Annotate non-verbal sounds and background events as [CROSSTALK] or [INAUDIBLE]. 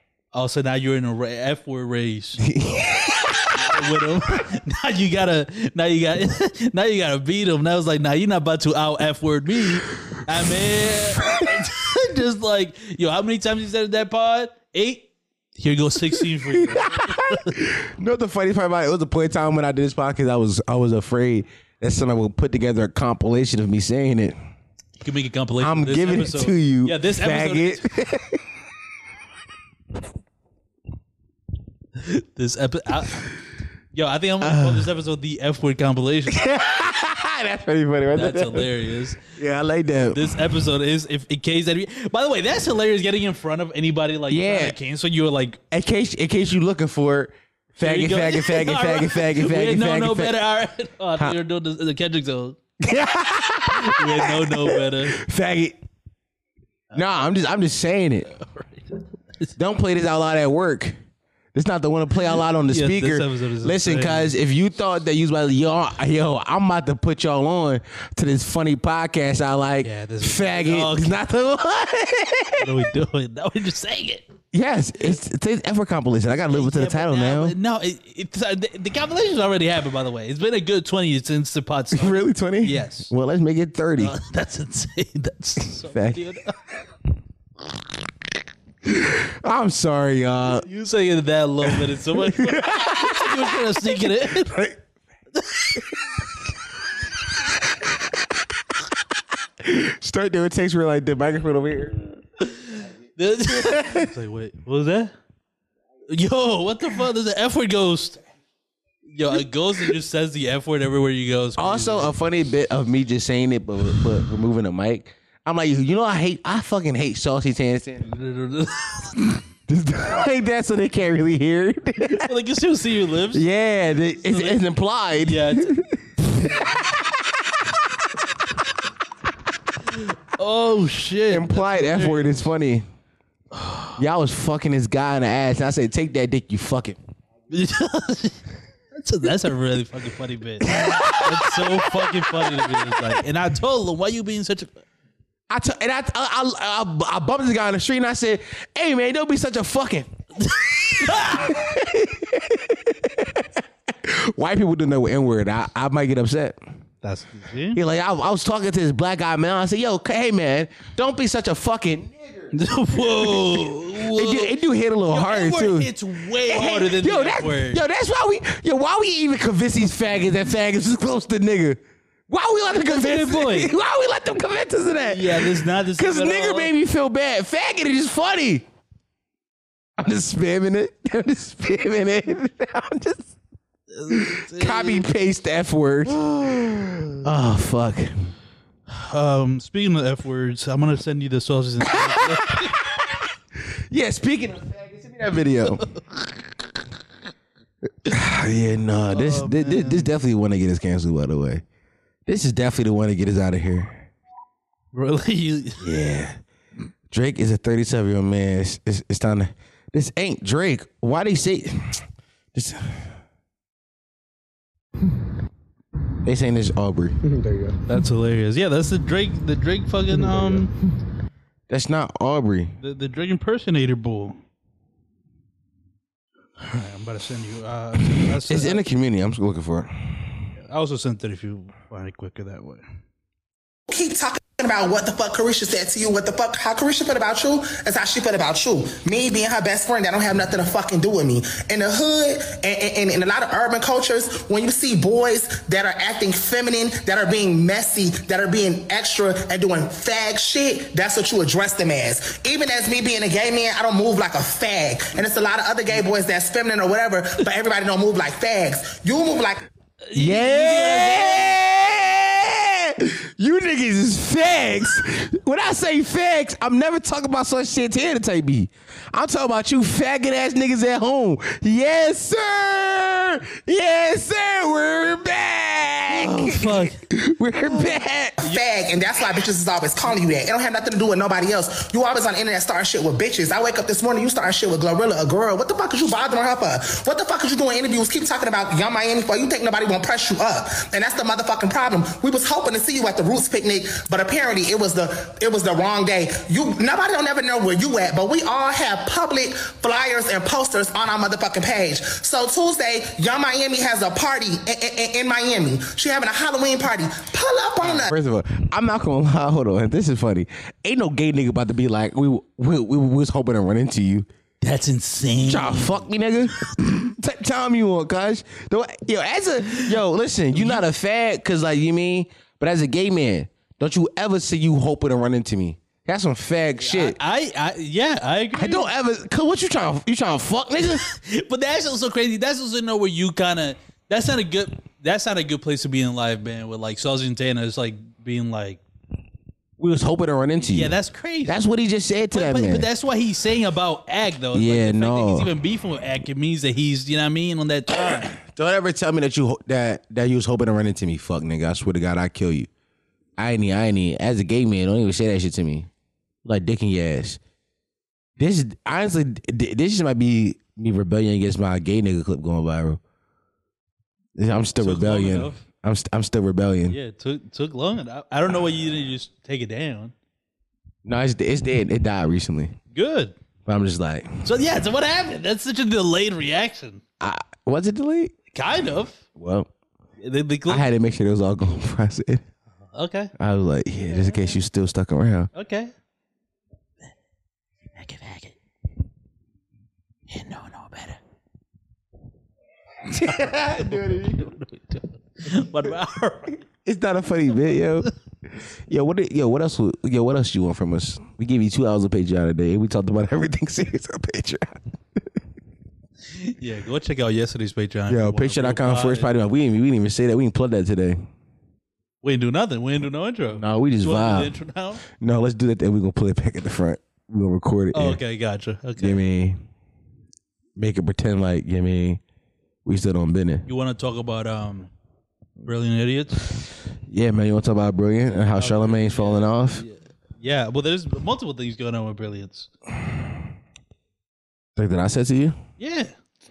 Oh, so now you're in a ra- F word [LAUGHS] race. With him. [LAUGHS] Now you gotta now you got [LAUGHS] now you gotta beat him. Now it's like, nah, you're not about to out F word me. I mean [LAUGHS] just like, yo, how many times you said it in that pod? Eight? Here goes sixteen for you. You know what the funny part about it? It was a point in time when I did this podcast, I was I was afraid that someone would put together a compilation of me saying it. You can make a compilation. I'm of this giving episode. it to you. Yeah, this episode faggot. this episode Yo, I think I'm gonna call this episode the F word compilation. [LAUGHS] That's pretty funny, right? [LAUGHS] That's there. hilarious. Yeah, I like that. this episode is if in case that by the way that's hilarious getting in front of anybody like yeah Yeah. trying to cancel you were like in case, in case you looking for it, there faggot, you go. faggot, faggot, [LAUGHS] All faggot, right. faggot, We faggot, had no faggot, no faggot. better all right [LAUGHS] oh, I thought you were doing the, the [LAUGHS] Kendrick zone we had no no better faggot. Nah, I'm just, I'm just saying it. Don't play this out loud at work. It's not the one to play out loud [LAUGHS] on the Yeah, this speaker. episode is Listen, insane. cuz if you thought that you was about to, yo, yo, I'm about to put y'all on to this funny podcast I like. Yeah, this is- faggot. Oh, It's okay. not the one. [LAUGHS] what are we doing now we're just saying it yes, it's today's effort compilation. I gotta live up to the title now. no it, it's uh, the, the compilation's already happened by the way it's been a good 20 since the pod [LAUGHS] started Really, 20? Yes. Well, let's make it 30. Uh, [LAUGHS] that's insane that's so Fact. [LAUGHS] weird. I'm sorry, y'all. you saying it that low that it's so much [LAUGHS] you were trying to sneak it in Start doing takes where like the microphone over here. it's like, wait, what was that? Yo, what the fuck? There's an F word ghost. Yo, a ghost that just says the F word everywhere you go. is crazy. Also, a funny bit of me just saying it, but but removing the mic. I'm like, you know, I hate, I fucking hate saucy dancing. [LAUGHS] like that, so they can't really hear. it. [LAUGHS] like, you still see your lips? yeah, [LAUGHS] they, it's, it's implied. Yeah. it's- oh, shit. implied F word is funny. [SIGHS] Y'all was fucking this guy in the ass, and I said, take that dick, you fucking. that's, a, [LAUGHS] that's a really fucking funny bit. That's so fucking funny to me. It's like, and I told him, why you being such a. I t- and I, I, I, I bumped this guy on the street and I said, "Hey man, don't be such a [LAUGHS] fucking." White people don't know what N word. I, I might get upset. That's. He like I, I was talking to this black guy man. I said, "Yo, c- hey man, don't be such a fucking." whoa. [LAUGHS] whoa. It do, it do hit a little harder N-word too. hits way harder than yo, the F that- word. yo, that's why we yo why we even convince these faggots that faggots is close to nigga. Why we let them That's a good convince? point. [LAUGHS] Why we let them convince us of that? Yeah, there's not this. Because at nigger all. made me feel bad. Faggot is just funny. I'm just spamming it. [LAUGHS] I'm just spamming it. [LAUGHS] I'm just copy paste the F [SIGHS] word. oh fuck. Um, speaking of f words, I'm gonna send you the sausage. And- [LAUGHS] Yeah, speaking of faggots, send me that video. [SIGHS] yeah, no, this, thi- thi- this definitely want to get us canceled. By the way, this is definitely the one to get us out of here. really? You- Yeah, Drake is a 37 year old man. It's, it's, it's time to. This ain't Drake. Why they say [SIGHS] this? [SIGHS] They saying this is Aubrey. That's hilarious. Yeah, that's the Drake, the Drake fucking um, That's not Aubrey. the, the Drake impersonator bull. All right, I'm about to send you. Uh, [LAUGHS] I, It's sent, in the community. I'm just looking for it. I also sent it if you find it quicker that way. keep talking about what the fuck Carisha said to you, what the fuck how Carisha put about you is how she put about you. Me being her best friend, that don't have nothing to fucking do with me. In the hood and, and, and in a lot of urban cultures, when you see boys that are acting feminine, that are being messy, that are being extra and doing fag shit, that's what you address them as. Even as me being a gay man, I don't move like a fag. And it's a lot of other gay boys that's feminine or whatever, but everybody don't move like fags. You move like Yeah. You niggas is fags. When I say fags, I'm never talking about such shit to entertain me. I'm talking about you faggot ass niggas at home. Yes, sir. Yes, sir. We're back. Oh, fuck. [LAUGHS] We're back. fag, and that's why bitches is always calling you that. It don't have nothing to do with nobody else. You always on the internet starting shit with bitches. I wake up this morning, you starting shit with Glorilla, a girl. What the fuck is you bothering her for? What the fuck is you doing interviews? Keep talking about young Miami for you think nobody gonna press you up. And that's the motherfucking problem. We was hoping to see you at the Roots picnic, but apparently it was the it was the wrong day. You nobody don't ever know where you at, but we all have public flyers and posters on our motherfucking page. So Tuesday, Young Miami has a party in, in, in Miami. She having a Halloween party. Pull up on us. First of all, I'm not gonna lie. Hold on, this is funny. Ain't no gay nigga about to be like we we, we, we was hoping to run into you. That's insane. Try to fuck me, nigga. [LAUGHS] T- time you want, cuz. Don't- Yo, as a yo, listen, you not a fag, cause like you mean, but as a gay man, don't you ever see you hoping to run into me. That's some fag shit. I, I, yeah, I agree. I don't ever. Cause what you trying? You trying to fuck, nigga? [LAUGHS] but that's also crazy. That's also know where you kind of. That's not a good. That's not a good place to be in life, man. With like Sausage and Tana, it's like being like, we was hoping to run into you. yeah, that's crazy. that's what he just said to but, that but, man. but that's why he's saying about Ag though. It's Yeah, like the fact that no. he's even beefing with Ag. It means that he's, you know what I mean, on [COUGHS] that time. don't ever tell me that you ho- that that you was hoping to run into me. Fuck, nigga. I swear to God, I kill you. I ain't. e, I ain't. As a gay man, don't even say that shit to me. Like dick in your ass. This is honestly, th- this just might be me rebellion against my gay nigga clip going viral. I'm still Took long rebellion. enough. I'm st- I'm still rebellion. yeah, it took took long enough. I don't know why you didn't just take it down. No, it's it's dead. It died recently. Good. But I'm just like, So yeah, so what happened? That's such a delayed reaction. I, was it delayed? Kind of. Well, The- the clip- I had to make sure it was all going [LAUGHS] process. okay. I was like, yeah, just in case you still stuck around. Okay. [LAUGHS] What about It's not a funny bit, [LAUGHS] yo. Yo, what? did- Yo, what else? would- Yo, what else you want from us? We gave you two hours of Patreon today, and we talked about [LAUGHS] everything serious on Patreon. Yeah, go check out yesterday's Yo, Patreon. If you wanna Patreon.com go first buy it. party. We didn't, we didn't even say that. We didn't plug that today. We didn't do nothing. We didn't do no intro. No, we just You wanna do vibe. the intro now? No, let's do that. Then we are gonna put it back at the front. We are gonna record it. Oh, and- okay, gotcha. Okay. You know what I mean, make it pretend like you know what I mean we still on business. You want to talk about um, brilliant idiots? Yeah, man. You want to talk about brilliant and how Charlemagne's falling off? Yeah. Well, there's multiple things going on with brilliance. Like that I said to you, Yeah.